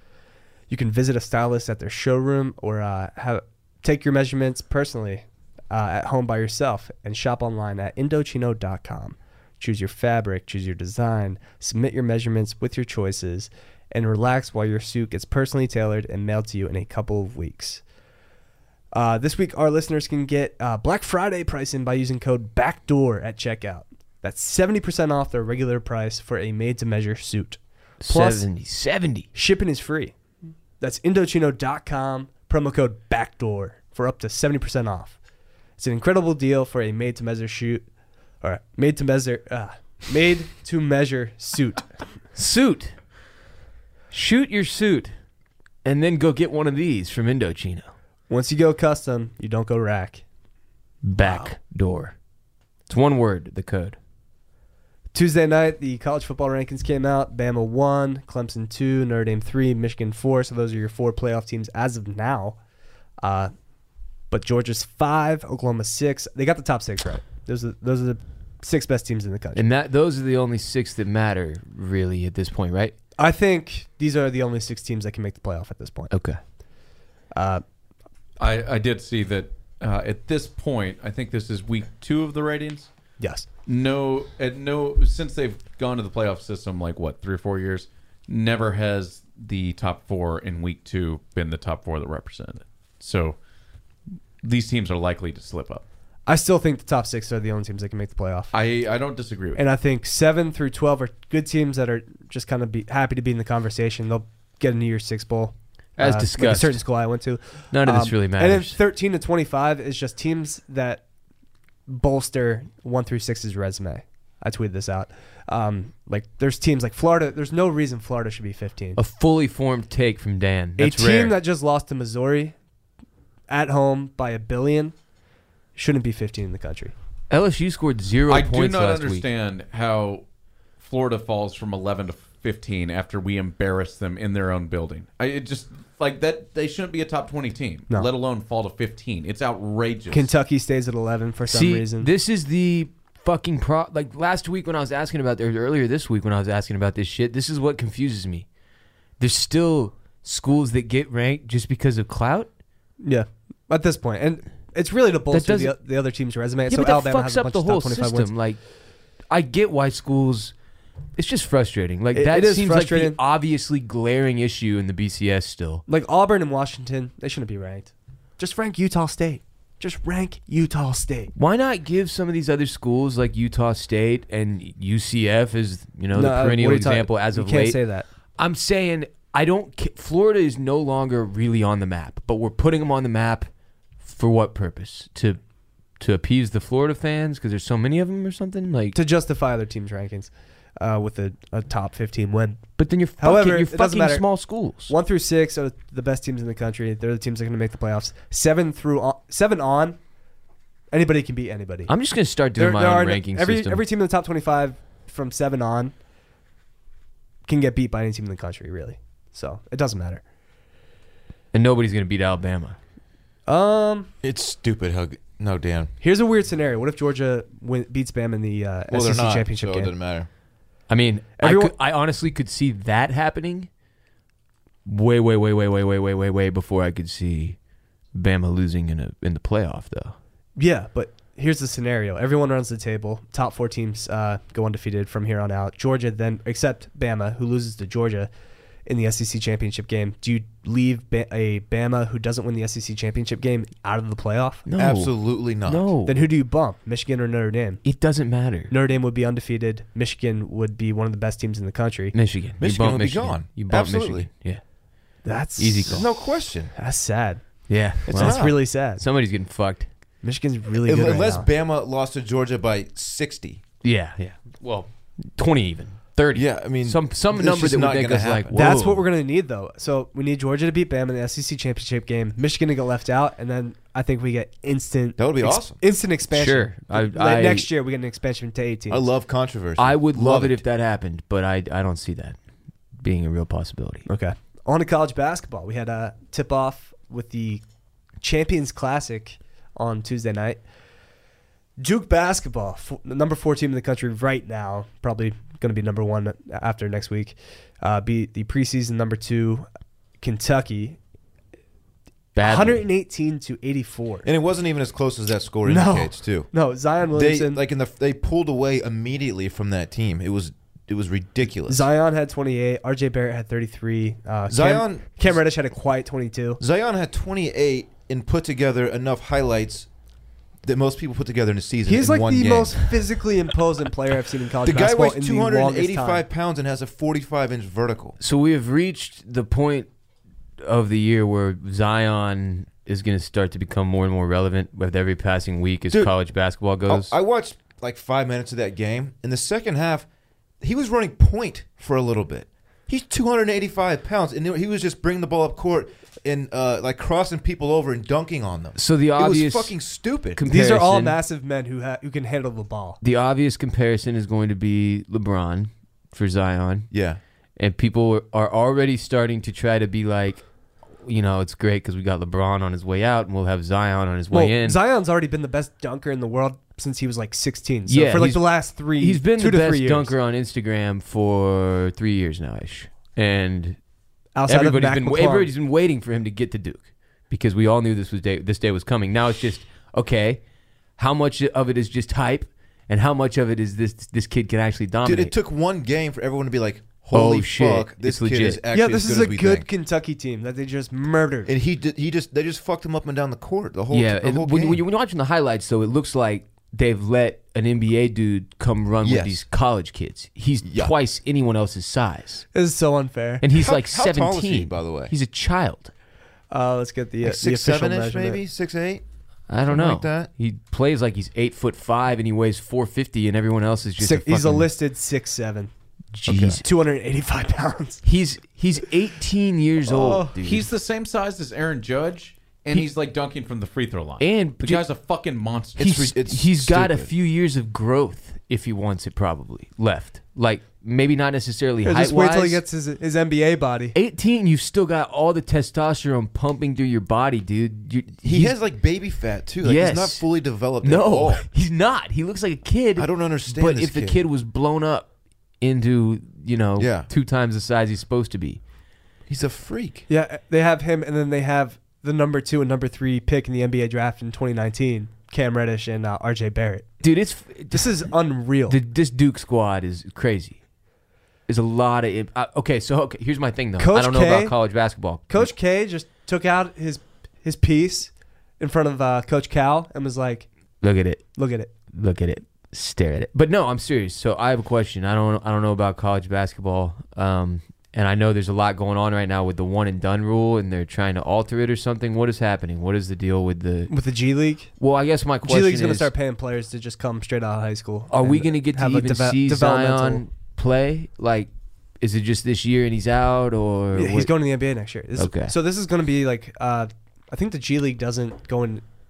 You can visit a stylist at their showroom or uh, have, take your measurements personally uh, at home by yourself and shop online at Indochino.com. Choose your fabric, choose your design, submit your measurements with your choices, and relax while your suit gets personally tailored and mailed to you in a couple of weeks. Uh, this week, our listeners can get uh, Black Friday pricing by using code BACKDOOR at checkout. That's 70% off their regular price for a made to measure suit. Plus, 70, 70. Shipping is free. That's Indochino.com, promo code BACKDOOR for up to 70% off. It's an incredible deal for a made to measure shoot or made to measure uh, made to measure suit. Suit. Shoot your suit. And then go get one of these from Indochino. Once you go custom, you don't go rack. Back door. It's one word, the code. Tuesday night, the college football rankings came out. Bama 1, Clemson 2, Notre Dame 3, Michigan 4. So those are your four playoff teams as of now. Uh, but Georgia's 5, Oklahoma 6. They got the top six right. Those are, those are the six best teams in the country. And that those are the only six that matter really at this point, right? I think these are the only six teams that can make the playoff at this point. Okay. Uh, I, I did see that uh, at this point, I think this is week two of the ratings. yes. No, at no since they've gone to the playoff system, like what three or four years, never has the top four in week two been the top four that represented. So these teams are likely to slip up. I still think the top six are the only teams that can make the playoff. I I don't disagree with. And I think seven through 12 are good teams that are just kind of be happy to be in the conversation. They'll get a New Year's Six Bowl. uh, As like discussed. a certain school I went to. None of this Um, really And then matters. 13 to 25 is just teams that bolster 1 through 6's resume. I tweeted this out. Um, like, there's teams like Florida. There's no reason Florida should be 15. a fully formed take from Dan. a That's team rare. that just lost to Missouri at home by a billion shouldn't be 15 in the country. LSU scored zero I do points not last week. understand how Florida falls from 11 to 15 after we embarrass them in their own building. I it just like that they shouldn't be a top 20 team, No. let alone fall to 15. It's outrageous. Kentucky stays at 11 for some See, reason. this is the fucking pro. Like last week when I was asking about, or earlier this week when I was asking about this shit, this is what confuses me. There's still schools that get ranked just because of clout. yeah, at this point. And it's really to bolster the, doesn't- the other team's resume. yeah, so but that Alabama fucks has a up bunch the of top whole 25 system. wins. Like, I get why schools. It's just frustrating. Like It- that it is seems like the frustrating. obviously glaring issue in the BCS still. Like Auburn and Washington, they shouldn't be ranked. Just rank Utah State. Just rank Utah State. Why not give some of these other schools like Utah State and UCF as you know No, the uh, perennial what are you talking- example as you of can't late? say that. I'm saying I don't. ca- Florida is no longer really on the map, but we're putting them on the map for what purpose? To to appease the Florida fans because there's so many of them or something like. To justify other teams' rankings uh, with a, a top 15 win. but then you're However, fucking, it you're doesn't fucking matter. small schools. One through six are the best teams in the country. They're the teams that are going to make the playoffs. Seven through on, seven on, anybody can beat anybody. I'm just gonna start doing my own no- ranking every system. every team in the top twenty-five from seven on can get beat by any team in the country, really. So it doesn't matter. and nobody's gonna beat Alabama. Um, It's stupid how. g- No, Dan. here's a weird scenario. What if Georgia win, beats Bam in the uh, Well, SEC they're not. championship so it game? doesn't matter. I mean, I, Everyone- could- I honestly could see that happening. Way, way, way, way, way, way, way, way, way before I could see Bama losing in a in the playoff though. Yeah, but here's the scenario. Everyone runs the table. Top four teams uh, go undefeated from here on out. Georgia then, except Bama, who loses to Georgia in the SEC championship game. Do you leave ba- a Bama who doesn't win the SEC championship game out of the playoff? No, Absolutely not. No, Then who do you bump? Michigan or Notre Dame? it doesn't matter. Notre Dame would be undefeated. Michigan would be one of the best teams in the country. Michigan, Michigan you bump will be Michigan. gone. You bump Absolutely. Michigan. That's Easy There's call. no question. That's sad. Yeah, yeah. It's well, That's not. really sad. somebody's getting fucked. Michigan's really good right Unless now. Bama lost to Georgia by 60. Yeah, yeah. Well, twenty even thirty. Yeah, I mean, some some it's number just that would not make gonna us like. happen. Whoa. That's what we're gonna need though. So we need Georgia to beat Bama in the SEC championship game. Michigan to get left out, and then I think we get instant. That would be awesome. Instant expansion. Sure. I- Like, I- next year we get an expansion to 18. I love controversy. I would love, it, if if that happened, but I I don't see that being a real possibility. okay. On to college basketball. We had a tip off with the Champions Classic on Tuesday night. Duke basketball, f- the number four team in the country right now, probably going to be number one after next week. Uh, beat the preseason number two, Kentucky, Badly. 118 to 84. And it wasn't even as close as that score No. indicates, too. No, Zion They Williamson. like in the they pulled away immediately from that team. It was it was ridiculous. Zion had 28. RJ Barrett had 33. Uh, Zion- Cam, Cam Reddish had a quiet 22. Zion had 28 and put together enough highlights that most people put together in a season. He's in like one the game. most physically imposing player I've seen in college The guy basketball weighs in the longest 285 time. pounds and has a 45 inch vertical. So we have reached the point of the year where Zion is going to start to become more and more relevant with every passing week as Dude, college basketball I, goes. I watched like five minutes of that game. In the second half, he was running point for a little bit. He's 285 pounds, and he was just bringing the ball up court and uh, like crossing people over and dunking on them. so the obvious it was fucking stupid. These are all comparison- massive men who ha- who can handle the ball. The obvious comparison is going to be LeBron for Zion, yeah, and people are already starting to try to be like, you know, it's great because we got LeBron on his way out, and we'll have Zion on his way Well, in. Zion's already been the best dunker in the world since he was like 16. So Yeah, for like he's- the last three, He's been two the to best three years, dunker on Instagram for three years now ish, and outside of everybody's Mac been McClung. everybody's been waiting for him to get to Duke because we all knew this was day this day was coming. Now it's just okay. How much of it is just hype, and how much of it is this this kid can actually dominate? dude, it took one game for everyone to be like, "Holy Oh, shit. fuck, this It's kid legit. is actually yeah, this as is good a as we good think." Kentucky team that they just murdered. And he did, he just they just fucked him up and down the court the whole yeah, the and whole when, game. when you- when you're watching the highlights, though, it looks like they've let an NBA dude come run with Yes. these college kids. He's Yeah. twice anyone else's size, this is so unfair. and he's How- like how tall is seventeen. he, by the way? he's a child. Uh, let's get the, uh, like the six official seven ish measurement. maybe six eight. I don't know. Something like that. He plays like he's eight foot five, and he weighs four fifty, and everyone else is just Six, a he's a fucking- listed six seven. Jesus. 285 pounds. He's he's 18 years Oh, old, dude. He's the same size as Aaron Judge, and he's like dunking from the free throw line. And- the guy's a fucking monster. he's, re- it's he's got a stupid. few years of growth if he wants it, probably left. Like maybe not necessarily Yeah, height just wait till he wise. gets his, his NBA body. 18, you've still got all the testosterone pumping through your body, dude. You, He he's- has like baby fat too. Like Yes. he's not fully developed. at no, all. he's not. He looks like a kid. I don't understand. But this if the kid was blown up into you know Yeah. two times the size he's supposed to be, he's a freak. Yeah, they have him, and then they have the number two and number three pick in the NBA draft in 2019, Cam Reddish and uh, RJ Barrett. dude, it's This is unreal. The, this Duke squad is crazy. There's a lot of imp- uh, okay. So okay, here's my thing though. I Coach don't know K- about college basketball. Coach K just took out his his piece in front of uh, Coach Cal and was like, look at it. "Look at it." Look at it. Stare at it. But no, I'm serious. So I have a question. I don't. I don't know about college basketball. Um, and I know there's a lot going on right now with the one and done rule, and they're trying to alter it or something. What is happening? What is the deal with the? With the G League, Well, I guess my G question League's is: going to start paying players to just come straight out of high school. Are we and going to get to have a even deve- see developmental- Zion play? Like, is it just this year and he's out, or Yeah, he's what- going to the NBA next year. This, Uh, Okay. So this is going to be like, uh, I think the G League doesn't go in